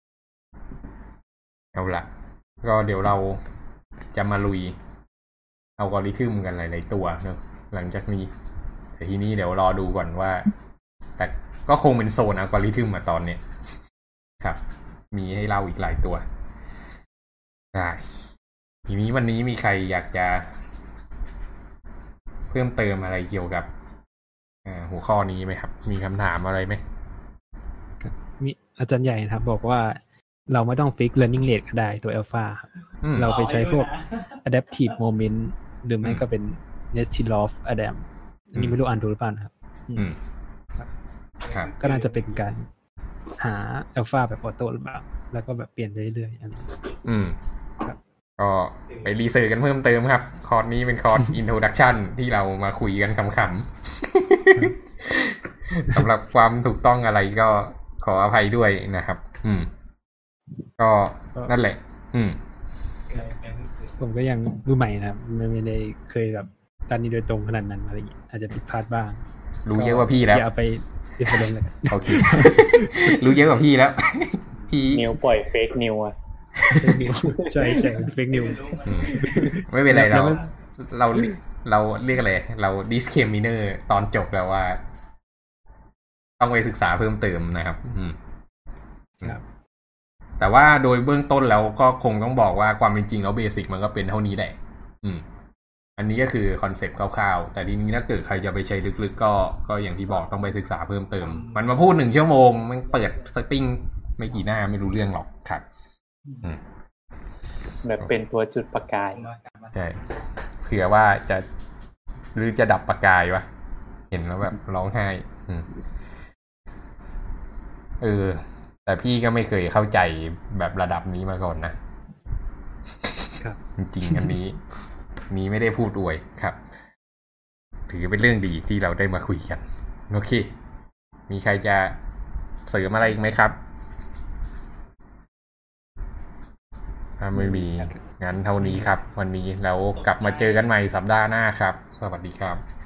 เอาละก็เดี๋ยวเราจะมาลุยเอัลกริทึมกันหลาย ๆ ตัวเนอะหลังจากนี้แต่ทีนี้เดี๋ยวรอดูก่อนว่า แต่ก็คงเป็นโซนอัลกอริทึมมาตอนเนี้ยครับ มีให้เล่าอีกหลายตัวได้ทีนี้วันนี้มีใครอยากจะ เพิ่มเติมอะไรเกี่ยวกับหัวข้อนี้ไหมครับ มีคำถามอะไรไหม อาจารย์ใหญ่นะครับ บอกว่าเราไม่ต้องฟิก learning rate ก็ได้ตัวอัลฟาครับอืมเราไปใช้พวก adaptive moment หรือไม่อืมก็เป็น Nesterov Adam อันนี้ไม่รู้อ่านถูกหรือเปล่านะครับอืมครับก็น่าจะเป็นการหาอัลฟาแบบออโต้หรือเปล่า แล้วก็แบบเปลี่ยนไปเรื่อยๆอะไรอย่างเงี้ยอืมครับก็ไปรีเสิร์ชกันเพิ่มเติมครับ คอร์สนี้เป็นคอร์ส introduction ที่เรามาคุยกันขำๆสำหรับความถูกต้องอะไรก็ ขออภัยด้วยนะครับ อืม ก็นั่นแหละ อืมผมก็ยังมือใหม่นะครับไม่ไม่ได้เคยแบบด้านนี้โดยตรงขนาดนั้นอะไรอย่างเงี้ยอาจจะผิดพลาดบ้าง รู้เยอะกว่าพี่แล้วอย่าเอาไปเรียนเลยโอเครู้เยอะกว่าพี่แล้ว พี่นิวปล่อยเฟกนิวอะใช่ใช่เฟกนิวอืมไม่เป็นไรแล้เราวมันเราเราเรียกอะไรเรา disclaimer ตอนจบแล้วว่า ต้องไปศึกษาเพิ่มเติมนะครับ อืมครับแต่ว่าโดยเบื้องต้นแล้วก็คงต้องบอกว่าความเป็นจริงแล้วเบสิกมันก็เป็นเท่านี้แหละ อืม อันนี้ก็คือคอนเซปต์คร่าวๆ แต่ทีนี้ถ้าเกิดใครจะไปใช้ลึกๆ ก็ก็อย่างที่บอกต้องไปศึกษาเพิ่มเติม มันมาพูดหนึ่งชั่วโมง มันเปิดสติ้งไม่กี่หน้าไม่รู้เรื่องหรอกครับอืมแบบเป็นตัวจุดประกายใช่เผื่อว่าจะหรือจะดับประกายวะ เห็นแล้วแบบร้องไห้ อืม เออ แต่พี่ก็ไม่เคยเข้าใจแบบระดับนี้มาก่อนนะ ครับ จริงๆอันนี้ นี้ไม่ได้พูดอวยครับ ถือเป็นเรื่องดีที่เราได้มาคุยกัน โอเค มีใครจะเสริมอะไรอีกไหมครับถ้าไม่มีงั้นเท่านี้ครับ วันนี้แล้วกลับมาเจอกันใหม่สัปดาห์หน้าครับ สวัสดีครับ